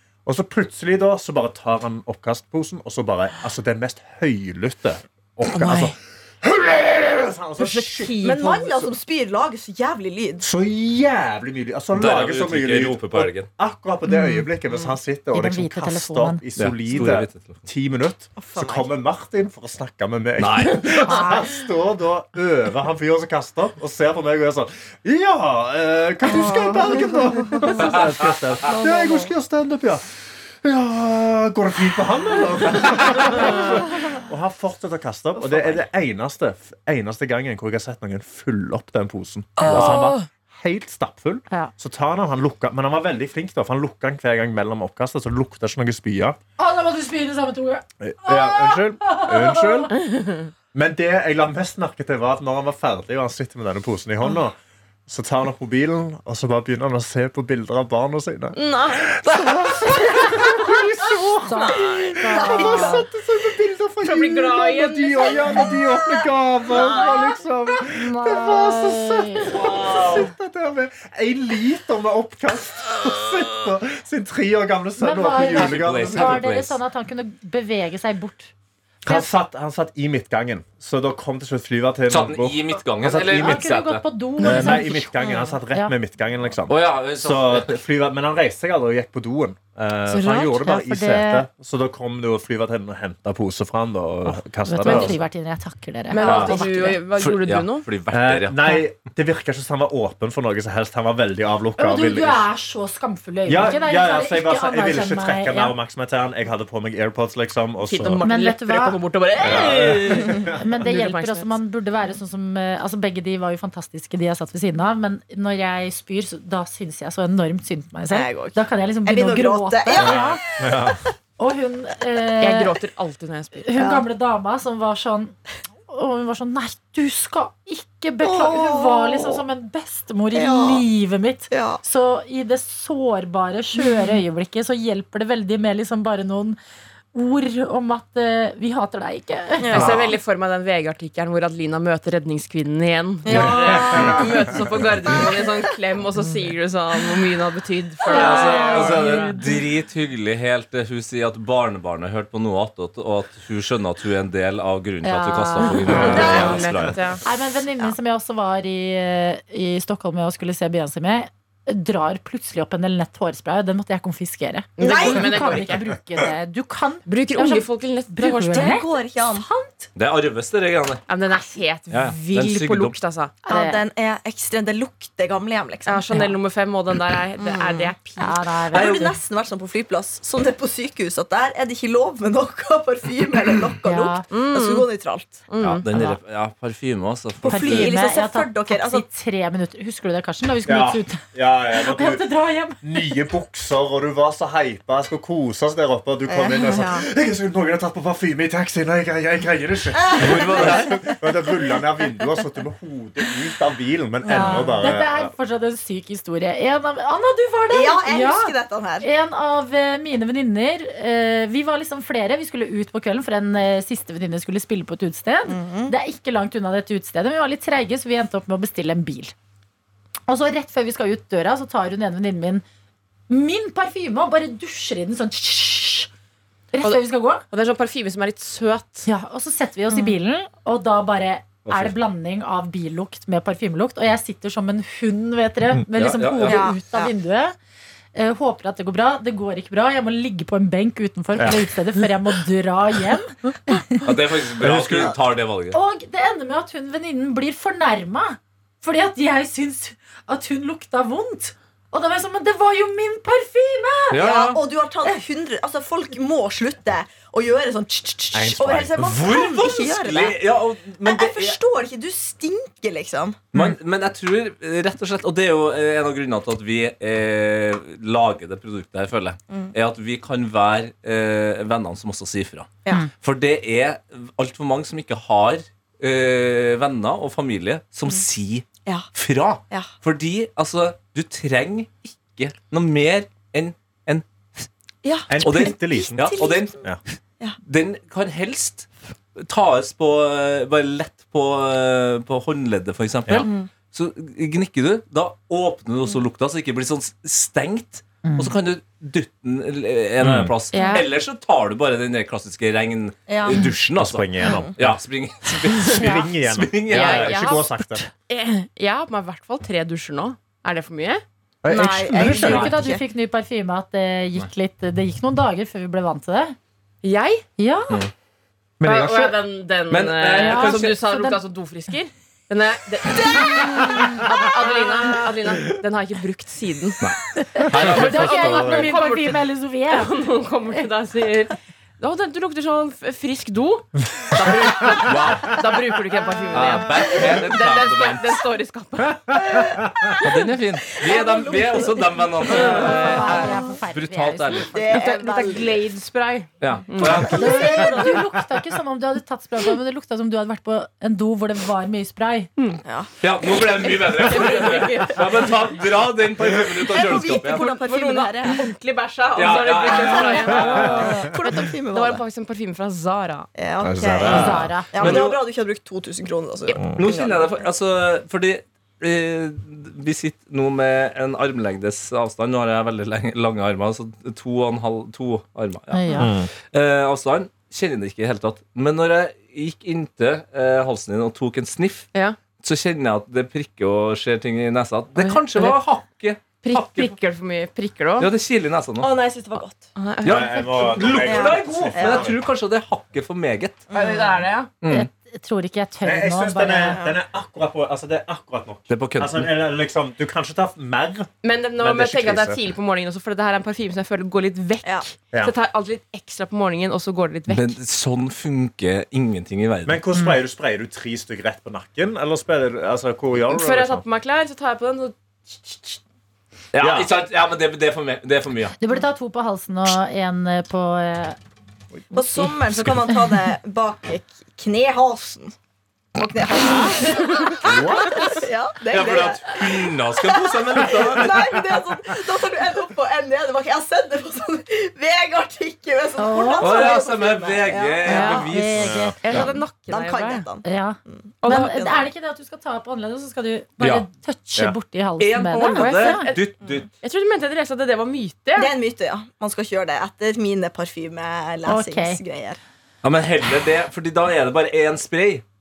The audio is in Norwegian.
Og så plutselig da, så bare tar han oppkastposen, og så bare Altså, den mest høylytte oppkast... altså, og så shit, Men manner som spyr, lager så jævlig lyd. så jævlig mye lyd. Altså, han Der har lager så mye uttrykket lyd. rope på helgen. Og Akkurat på det øyeblikket, hvis han sitter Mm. I og den liksom hvite kaster telefonen. opp i Ja, store solide hvite telefonen. ti minutter, så faen meg. kommer Martin for å snakke med meg. Så han står da over han fyren som kaster opp, og ser på meg og er sånn Ja, eh, hva du skal i Bergen, da? Så sier jeg, «Skal jeg stand-up?» Ja, jeg også skal gjøre standup, ja. Ja, Går det fint med han, eller? og han fortsetter å kaste opp. Og det er det eneste, eneste gangen hvor jeg har sett noen fylle opp den posen. Altså, han var helt stappfull. Ja. Så tar han, den, han lukka, men han var veldig flink da, for han lukka den hver gang mellom oppkastet. Så lukta ikke noe spya. Å, da måtte du spy i det samme toget! Ja, unnskyld. Unnskyld. Men det jeg la mest merke til, var at når han var ferdig og han sitter med denne posen i hånda, så tar han opp mobilen og så bare begynner han å se på bilder av barna sine. Han bare satte seg på bilder fra For å bli julen, glad igjen, og de, og, ja, når de åpner gaver. Og liksom. Det var så søtt. Sitter der med en liter med oppkast og sitter sin tre år gamle sønn Men og åpner var- julegavene. Var dere sånn at han kunne bevege seg bort? Han satt, han satt i midtgangen, så da kom til slutt flyvertinnen. Satt den bort. i midtgangen? Han satt i Eller i Han kunne gått midtsetet? på do. Nei, Liksom. nei, i midtgangen. Han satt rett Ja. med midtgangen, liksom. Å ja, Så sånn. flyver, men han reiste seg aldri og gikk på doen. Eh, Så så han rart. gjorde det bare Ja, for i setet. Så da kom det jo flyvertinnen og henta pose fra han da, og kasta Vet du, det. men altså. flyvertinner, jeg takker dere. Men Ja. valgte du, å- hva, gjorde ja, du noe? Fordi Eh, verter, ja. nei, det virka ikke som han var åpen for noe som helst. Han var veldig avlukka. Men du, du er så skamfull i ja, øyeblikket. ja, Det er ja, liksom så jeg, bare, sa- jeg ville anerkjenn ikke trekke meg. mer oppmerksomhet til han. Jeg hadde på meg AirPods, liksom. Og så, Fint Men om Martin vet du lettere hva? kommer bort og bare «Hey!» Ja. eh, Men det Null hjelper oppmerksomhet. også. Man burde være sånn som eh, Altså Begge de var jo fantastiske, de jeg satt ved siden av. Men når jeg spyr, så, da syns jeg så enormt synd på meg Jeg selv. går ikke. Da kan jeg liksom Jeg begynne å begynner å gråte. gråte. Ja. Ja. Og hun eh, Jeg gråter alltid når jeg spyr. Hun gamle dama som var sånn og hun var sånn Nei, du skal ikke beklage. Hun var liksom som en bestemor i Ja. livet mitt. Ja. Så i det sårbare, skjøre øyeblikket så hjelper det veldig med liksom bare noen ord om at eh, vi hater deg ikke. Jeg ser veldig for meg den VG-artikkelen hvor Adelina møter redningskvinnen igjen. Ja. Møtes opp på Gardermoen i en sånn klem, og så sier du sånn hvor mye hun har betydd for deg. Ja, og altså, så- eh, altså, det er drithyggelig helt til hun sier at barnebarnet hørte på noe attåt, og at hun skjønner at hun er en del av grunnen til at hun Ja. kasta på Ja, grunn av lett, ja. Nei, men Venninnen som jeg også var i, eh, i Stockholm med og skulle se Beyoncé med, drar plutselig opp en del nett hårspray. og Den måtte jeg konfiskere. Men det går- Du men det kan går ikke ikke. bruke det. Du kan Bruker unge folk til lett Bruker hårspray? du Det går ikke an. Det er arves, det greiene der. Ja, men den er helt Ja, ja. Det er en vill på sykdom. lukt, altså. Ja, den er ekstrem. Det lukter gamlehjem, Ja, liksom. Chanel nummer fem og den der er, det er, det er pin. ja, nei, Jeg vet burde du. nesten vært sånn på flyplass som det er på sykehus, at der er det ikke lov med noe parfyme eller noe Ja. lukt. Det skulle gå nøytralt. Ja, den rep- ja, parfyme, altså. På fly, Parfyme, liksom, jeg se har for tatt dere taxi altså, i tre minutter. Husker du det, Karsten? Da vi skulle Ja. møtes ute. Ja, ja, men Jeg du, måtte dra hjem. nye bukser, og du var så hypa, skulle kose oss der oppe, og du kom inn og sa Ja. Jeg er så noen har tatt på parfyme i taxien, og jeg, jeg, jeg greier det ikke. Hvor var det? Og det rulla ned vinduet og satt med hodet ut av bilen, men ennå bare Dette er fortsatt en syk historie. En av, Anna, du var der! Ja, jeg husker dette her. En av eh, mine venninner eh, Vi var liksom flere. Vi skulle ut på kvelden, for en eh, siste venninne skulle spille på et utested. Mhm. Det er ikke langt unna dette utestedet, men vi var litt treige, så vi endte opp med å bestille en bil. Og så rett før vi skal ut døra, så tar hun ene venninnen min min parfyme og bare dusjer i den sånn Rett Og før vi skal gå. Og det er sånn parfyme som er litt søt. Ja, og så setter vi oss i bilen, og da bare er det blanding av billukt med parfymelukt. Og jeg sitter som en hund, vet dere, med Ja, liksom ja, ja. hodet Ja, ut av ja. vinduet. Eh, håper at det går bra. Det går ikke bra. Jeg må ligge på en benk utenfor på det utestedet før jeg må dra hjem. Ja, det er faktisk bra at du tar det valget. Og det ender med at hun venninnen blir fornærma fordi at jeg syns at hun lukta vondt. Og da var jeg sånn, men det var jo min parfyme! Ja, Ja, ja. og du har tatt 100 Altså, folk må slutte å gjøre sånn tsk, tsk, tsk, Einsparing. over hele seg. Man Hvor kan ikke gjøre vanskelig? det. Ja, og, men Jeg, det jeg forstår ikke. Du stinker, liksom. Men, men jeg tror eh, rett og slett Og det er jo eh, en av grunnene til at vi eh, lager det produktet her, føler jeg. Mm. Er at vi kan være eh, vennene som også sier fra. Ja. For det er altfor mange som ikke har eh, venner og familie som sier Mm. Ja. fra. Ja. Fordi altså, du trenger ikke noe mer enn en ja. En Og det- bitte liten. ja, Og den, Ja. Ja. den kan helst tas på eh, Bare lett på, eh, på håndleddet, for eksempel. Ja. Så gnikker du, da åpner du også lukta, så det ikke blir sånn stengt. Og så kan du dytte den en eller annen Mm. plass. Ja. Eller så tar du bare den der klassiske regndusjen. Ja. Altså. Springe gjennom. Ja, spring, spring, Spring igjennom. spring. Ja, Ja. ja, Jeg ikke har gå sakte. Eh, Jeg har på meg i hvert fall tre dusjer nå. Er det for mye? Jeg- jeg Nei, skjønner jeg ikke. Tror du ikke da du Ikke. fikk ny parfyme at det gikk litt Det gikk noen dager før vi ble vant til det? Jeg? Ja, Men jeg har Og ikke den, den Men, eh, eh, som kanskje- du sa så lukta den- som dofrisker? Den er, det, Ad- Adelina, Adelina, den har jeg ikke brukt siden. Her har vi Det har ikke jeg fått- gjort med min Kommer parfyme eller Sofie. Og noen kommer til deg og sier Å, den, du lukter sånn f- frisk do. Wow. Da bruker du ikke den parfymen Ah, igjen. back med en Den, den, står- compliment. den står i skapet. Ja, den er fin. Vi er, dem, vi er også de vennene som Vi er er forferdelige. Eh, brutalt ærlige. Det er Dette er veldig Glade-spray. Ja. Ja. Du lukta ikke som om du hadde tatt spray, på, men det lukta som du hadde vært på en do hvor det var mye spray. ja, nå ble det mye bedre. Ja, men ta, dra den parfymen ut av Jeg må vite kjøleskapet. hvordan parfyme det her er. Ordentlig bæsja. Og Ja, så har de ja, brukt den ja, sprayen. Hvordan parfyme Det var var det? faktisk en parfyme fra Zara. Ja, ok. Zara. Zara. ja, men det var bra du ikke hadde brukt 2000 kroner. Altså. Nå kjenner jeg det for, altså, Fordi eh, vi sitter nå med en armlengdes avstand. Nå har jeg veldig lenge, lange armer, så to og en halv To armer. Ja. Ja. Eh, avstand kjenner det ikke i det hele tatt. Men når jeg gikk inntil eh, halsen din og tok en sniff, Ja. så kjenner jeg at det prikker og skjer ting i nesa. At det Oi, kanskje eller- var hakket. Prikk, Hakket. prikker det for mye? Prikker det Ja, òg? det kiler i nesa nå. Å nei, jeg synes det var godt. Ja, Jeg må- Lukta er god, Ja. men jeg tror kanskje det er hakket for meget. Det er det, ja. Jeg tror ikke jeg tør Jeg, jeg nå. syns den, Bare. er- den er akkurat på Altså, det er akkurat nok. Det er på Altså, kønten. eller liksom, du kan ikke ta mer. Men det- nå Men må det er ikke jeg tenke at det er krise. tidlig på morgenen også, for det her er en parfyme som jeg føler går litt vekk. Ja. Ja. Så jeg tar alltid litt ekstra på morgenen, og så går det litt vekk. Men sånn funker ingenting i verden. Men hvor sprayer du? Sprayer du tre stykker rett på nakken? Eller sprayer du, altså, hvor gjør du det, Før jeg tar liksom? på meg klær, så tar jeg på den. Så Ja, Ja. ikke sant? ja men det, det, er for me- det er for mye. Du burde ta to på halsen og én på eh, På sommeren så kan man ta det bak k- knehasen. Og knehasen. ja, det Ja, er fordi det. at hunder skal kose seg med lukta. Nei, men det er sånn, Da tar du en opp og en nede. bak. Jeg har sett det på sånn VG-artikkel. med sånn, hvordan Å tar ja, du det på stemmer. filmen? VG er Ja. bevis. VG. jeg tar den nakken De kan der. jentene. Ja. Og Men da- er det ikke det at du skal ta opp annerledes, og så skal du bare Ja. touche Ja. borti halsen Én på med det? hodet. Dytt, dytt. Jeg trodde du mente at jeg leste at det var myte. Det er en myte, ja. Man skal ikke gjøre det etter mine parfymelesingsgreier. Ja, men heller det, fordi da er det bare én spray.